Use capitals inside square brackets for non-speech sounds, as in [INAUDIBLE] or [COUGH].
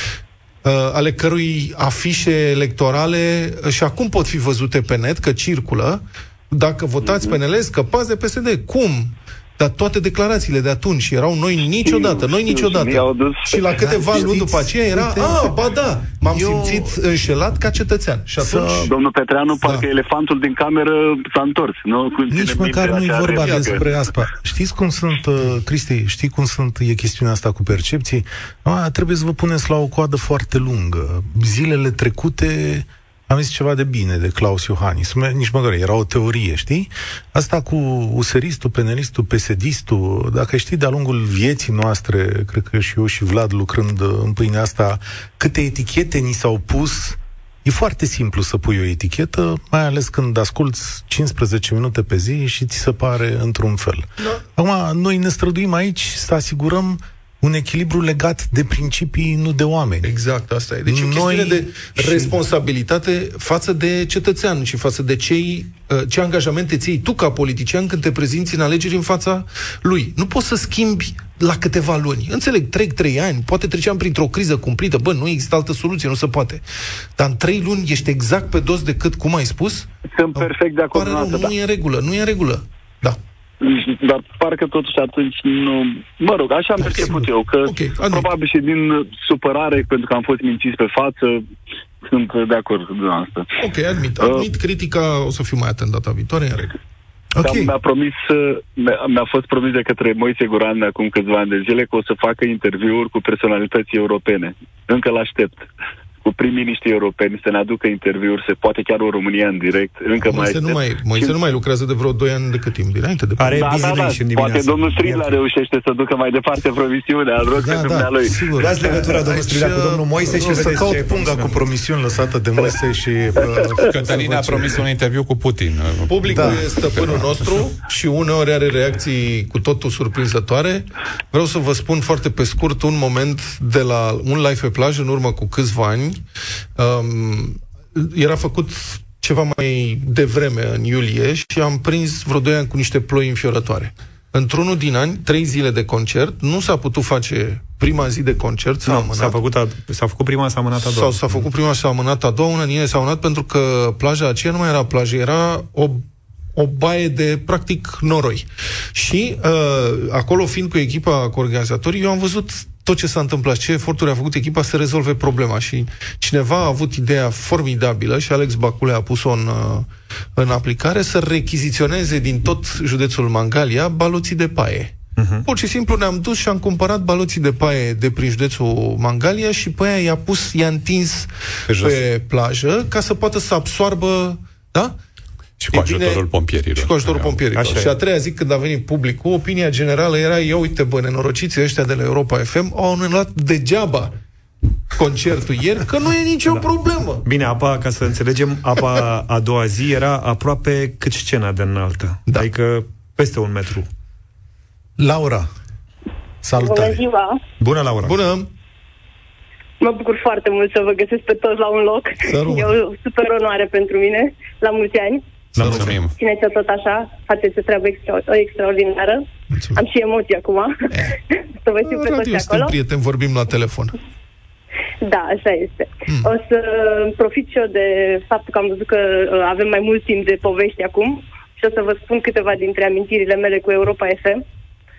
uh, ale cărui afișe electorale uh, și acum pot fi văzute pe net, că circulă, dacă votați PNL, scăpați de PSD. Cum? Dar toate declarațiile de atunci erau noi niciodată, noi niciodată. Și la câteva luni după aceea era, a, ba da, m-am eu... simțit înșelat ca cetățean. Și atunci... Să... Domnul Petreanu, da. parcă elefantul din cameră s-a întors. Nu? Cu Nici măcar nu-i vorba replică. despre asta. Știți cum sunt, uh, Cristi, știi cum sunt, e chestiunea asta cu percepții? A, trebuie să vă puneți la o coadă foarte lungă. Zilele trecute am zis ceva de bine de Claus Iohannis. Nici măcar era o teorie, știi? Asta cu useristul, penelistul, pesedistul, dacă știi de-a lungul vieții noastre, cred că și eu și Vlad lucrând uh, în pâinea asta, câte etichete ni s-au pus E foarte simplu să pui o etichetă, mai ales când asculți 15 minute pe zi și ți se pare într-un fel. Da. Acum, noi ne străduim aici să asigurăm un echilibru legat de principii, nu de oameni. Exact, asta e. Deci Noi... o chestiune de responsabilitate față de cetățean și față de cei, uh, ce angajamente ții tu ca politician când te prezinți în alegeri în fața lui. Nu poți să schimbi la câteva luni. Înțeleg, trec trei ani, poate treceam printr-o criză cumplită, bă, nu există altă soluție, nu se poate. Dar în trei luni ești exact pe dos decât cum ai spus? Sunt perfect de acord. Pare rău, nu da. e în regulă, nu e în regulă. Da. Dar parcă totuși atunci nu... Mă rog, așa am perceput eu, că okay, probabil și din supărare, pentru că am fost mințiți pe față, sunt de acord cu asta. Ok, admit. Admit uh, critica, o să fiu mai atent data viitoare, în regulă. Okay. Dar mi-a promis, mi-a, mi-a fost promis de către Moise Guran acum câțiva ani de zile că o să facă interviuri cu personalități europene. Încă l-aștept cu prim-miniștri europeni să ne aducă interviuri, se poate chiar o România în direct. Încă Moise mai, nu mai, Moise și... nu mai lucrează de vreo 2 ani de cât timp, dinainte de... Are da, da, da. În poate domnul Strila reușește să ducă mai departe promisiunea, îl rog da, pe da, dumnealui. uh, Sigur. Dați legătura, domnul Aici, Strila, cu domnul Moise și să caut punga cu promisiuni lăsată de Moise [LAUGHS] și... uh, Cătălin a promis un interviu cu Putin. Publicul da. e stăpânul nostru și uneori are reacții cu totul surprinzătoare. Vreau să vă spun foarte pe scurt un moment de la un live pe plajă în urmă cu câțiva ani ani. Um, era făcut ceva mai devreme, în iulie, și am prins vreo 2 ani cu niște ploi înfiorătoare. Într-unul din ani, trei zile de concert, nu s-a putut face prima zi de concert, s-a nu, amânat. S-a făcut, a, s-a făcut prima, s-a amânat a doua. Mm. Sau s-a făcut prima, s-a amânat a doua, una din ele s-a amânat pentru că plaja aceea nu mai era plajă, era o o baie de, practic, noroi. Și uh, acolo, fiind cu echipa, cu organizatorii, eu am văzut tot ce s-a întâmplat, ce eforturi a făcut echipa să rezolve problema și cineva a avut ideea formidabilă și Alex Bacule a pus-o în, uh, în aplicare să rechiziționeze din tot județul Mangalia baloții de paie. Uh-huh. Pur și simplu ne-am dus și am cumpărat baloții de paie de prin județul Mangalia și pe aia i-a pus, i-a întins pe, jos. pe plajă ca să poată să absoarbă, da? Și cu bine, ajutorul pompierilor. Și cu ajutorul pompierilor. Așa și a treia zi, când a venit publicul, opinia generală era, ia uite bă, nenorociții ăștia de la Europa FM au anulat degeaba concertul ieri, că nu e nicio da. problemă. Bine, apa, ca să înțelegem, apa a doua zi era aproape cât scena de înaltă. Da. Adică peste un metru. Laura, salutare. Bună ziua. Bună, Laura. Bună. Mă bucur foarte mult să vă găsesc pe toți la un loc. Sărum. E o super onoare pentru mine. La mulți ani. La mulțumim. Țineți-o tot așa, faceți o treabă extra- o extraordinară. Mulțumim. Am și emoții acum. Eh. [LAUGHS] să vă știu pe toți acolo. prieten, Adică, vorbim la telefon. Da, așa este. Mm. O să profit și eu de faptul că am văzut că uh, avem mai mult timp de povești acum și o să vă spun câteva dintre amintirile mele cu Europa FM.